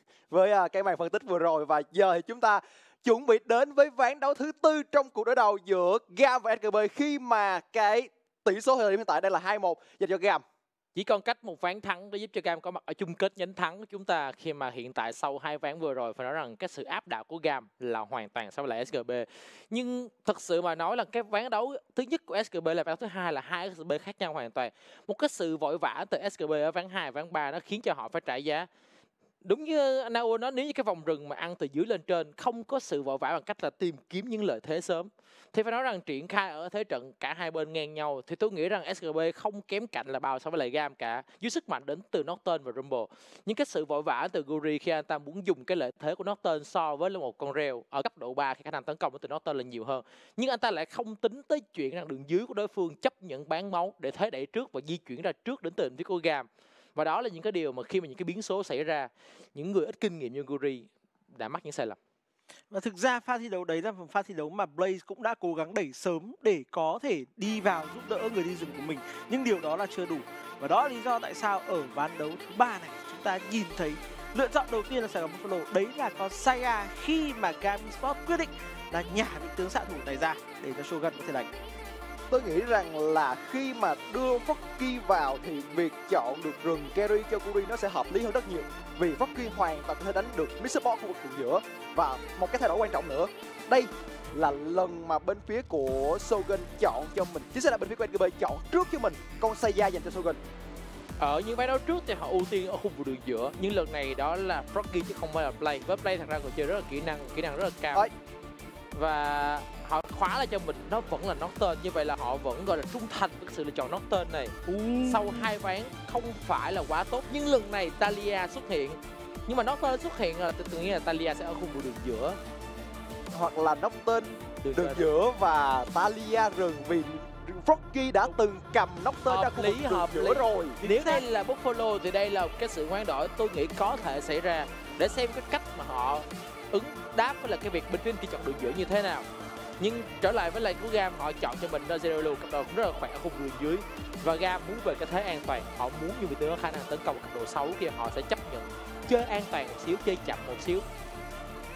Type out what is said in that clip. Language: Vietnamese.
với à, cái bài phân tích vừa rồi và giờ thì chúng ta chuẩn bị đến với ván đấu thứ tư trong cuộc đối đầu giữa Gam và SKB khi mà cái tỷ số thời điểm hiện tại đây là 2-1 dành cho Gam. Chỉ còn cách một ván thắng để giúp cho Gam có mặt ở chung kết nhánh thắng của chúng ta khi mà hiện tại sau hai ván vừa rồi phải nói rằng cái sự áp đảo của Gam là hoàn toàn so với lại SGB. Nhưng thật sự mà nói là cái ván đấu thứ nhất của SGB là ván thứ hai là hai SGB khác nhau hoàn toàn. Một cái sự vội vã từ SGB ở ván 2, ván 3 nó khiến cho họ phải trả giá đúng như Nao nói, nếu như cái vòng rừng mà ăn từ dưới lên trên không có sự vội vã bằng cách là tìm kiếm những lợi thế sớm. Thì phải nói rằng triển khai ở thế trận cả hai bên ngang nhau thì tôi nghĩ rằng SGB không kém cạnh là bao so với lại Gam cả. Dưới sức mạnh đến từ Norton và Rumble. Những cái sự vội vã từ Guri khi anh ta muốn dùng cái lợi thế của Norton so với một con rêu ở cấp độ 3 khi khả năng tấn công của từ Norton là nhiều hơn. Nhưng anh ta lại không tính tới chuyện rằng đường dưới của đối phương chấp nhận bán máu để thế đẩy trước và di chuyển ra trước đến từ phía của Gam và đó là những cái điều mà khi mà những cái biến số xảy ra, những người ít kinh nghiệm như Guri đã mắc những sai lầm. Và thực ra pha thi đấu đấy là pha thi đấu mà Blaze cũng đã cố gắng đẩy sớm để có thể đi vào giúp đỡ người đi rừng của mình. Nhưng điều đó là chưa đủ. Và đó là lý do tại sao ở ván đấu thứ ba này, chúng ta nhìn thấy lựa chọn đầu tiên là Sài Gòn Buffalo. Đấy là con Saga khi mà Gami Sport quyết định là nhả vị tướng xạ thủ này ra để cho Shogun có thể đánh tôi nghĩ rằng là khi mà đưa Focky vào thì việc chọn được rừng carry cho Kuri nó sẽ hợp lý hơn rất nhiều. Vì Focky hoàn toàn có thể đánh được Mr. Ball khu vực đường giữa. Và một cái thay đổi quan trọng nữa đây là lần mà bên phía của Sogan chọn cho mình. Chính xác là bên phía của NGB chọn trước cho mình con Seiya dành cho Sogan ở những ván đấu trước thì họ ưu tiên ở khu vực đường giữa. Nhưng lần này đó là Froggy chứ không phải là Play với Play thật ra còn chơi rất là kỹ năng kỹ năng rất là cao. Đấy. Và họ khóa lại cho mình nó vẫn là tên như vậy là họ vẫn gọi là trung thành với sự lựa chọn tên này. Uh. sau hai ván không phải là quá tốt nhưng lần này Talia xuất hiện. Nhưng mà tên xuất hiện là tôi nghĩ là Talia sẽ ở khu vực đường giữa. Hoặc là tên đường, đường giữa. và Talia rừng vì Froggy đã từng cầm tên ra khu vực đường hợp giữa lý. rồi. Nếu đây là Buffalo thì đây là cái sự hoán đổi tôi nghĩ có thể xảy ra. Để xem cái cách mà họ ứng đáp với là cái việc bình phía khi chọn đường giữa như thế nào. Nhưng trở lại với lại của gam, họ chọn cho mình Zero cặp đầu cũng rất là khỏe ở khung đường dưới. Và gam muốn về cái thế an toàn, họ muốn như vị tướng có khả năng tấn công cấp độ 6 kia, họ sẽ chấp nhận chơi an toàn một xíu, chơi chậm một xíu.